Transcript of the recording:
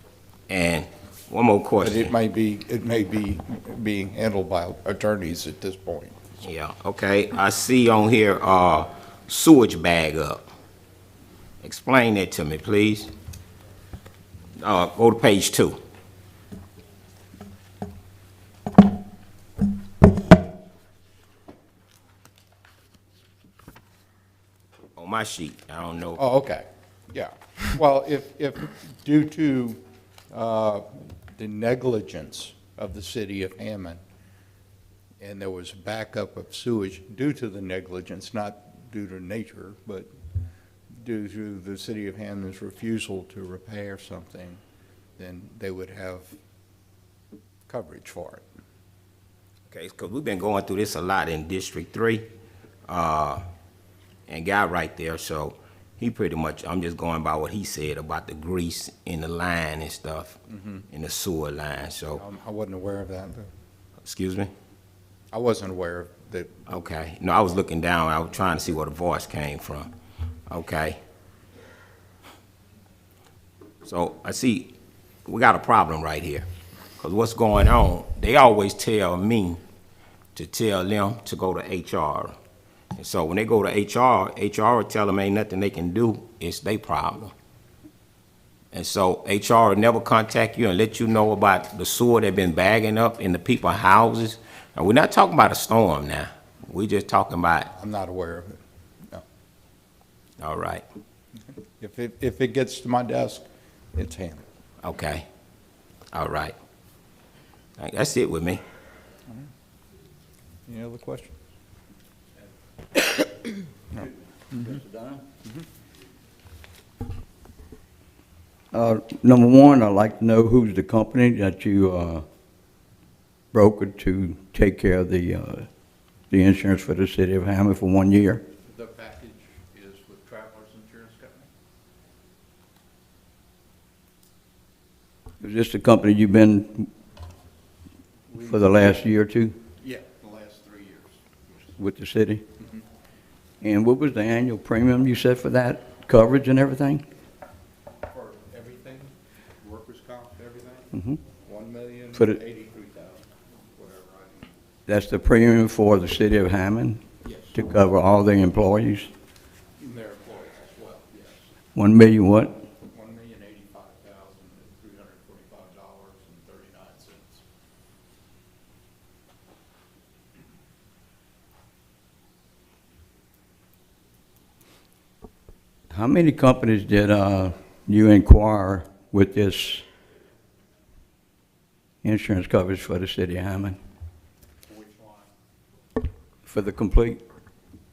And one more But it question. may be, it may be being handled by attorneys at this point. Yeah, okay. I see on here, uh, sewage bag up. Explain that to me, please. Uh, go to page two. On my sheet, I don't know. Oh, okay, yeah. Well, if, if due to uh, the negligence of the city of Hammond, and there was backup of sewage due to the negligence, not due to nature, but due to the city of Hammond's refusal to repair something, then they would have coverage for it. Okay, because we've been going through this a lot in District Three, uh, and guy right there, so he pretty much, I'm just going by what he said about the grease in the line and stuff, in the sewer line, so, Um, I wasn't aware of that, but excuse me? I wasn't aware of that. Okay, no, I was looking down, I was trying to see where the voice came from, okay? So, I see, we got a problem right here, because what's going on, they always tell me to tell them to go to HR. And so, when they go to HR, HR will tell them ain't nothing they can do, it's their problem. And so HR will never contact you and let you know about the sewer they've been bagging up in the people's houses. And we're not talking about a storm now. We're just talking about, I'm not aware of it. all right, If it, if it gets to my desk, it's handled. okay, all right. All right, That's it with me. Any other questions? Mm-hmm. Uh, Number one, I'd like to know who's the company that you uh, brokered to take care of the, uh, the insurance for the city of Hammond for one year? The package is with Travelers Insurance Company? Is this the company you've been for the last year or two Yeah, the last three years. with the city? And what was the annual premium you said for that, coverage and everything? For everything, workers' comp, everything, Mhm. one million, Put it- eighty-three thousand, whatever, I mean, That's the premium for the city of Hammond to yes, cover all the employees? and their employees as well, yes. One million what? One million eighty-five thousand, three hundred and forty-five dollars and thirty-nine cents. How many companies did uh, you inquire with this insurance coverage for the city of Hammond, Which line? for the complete?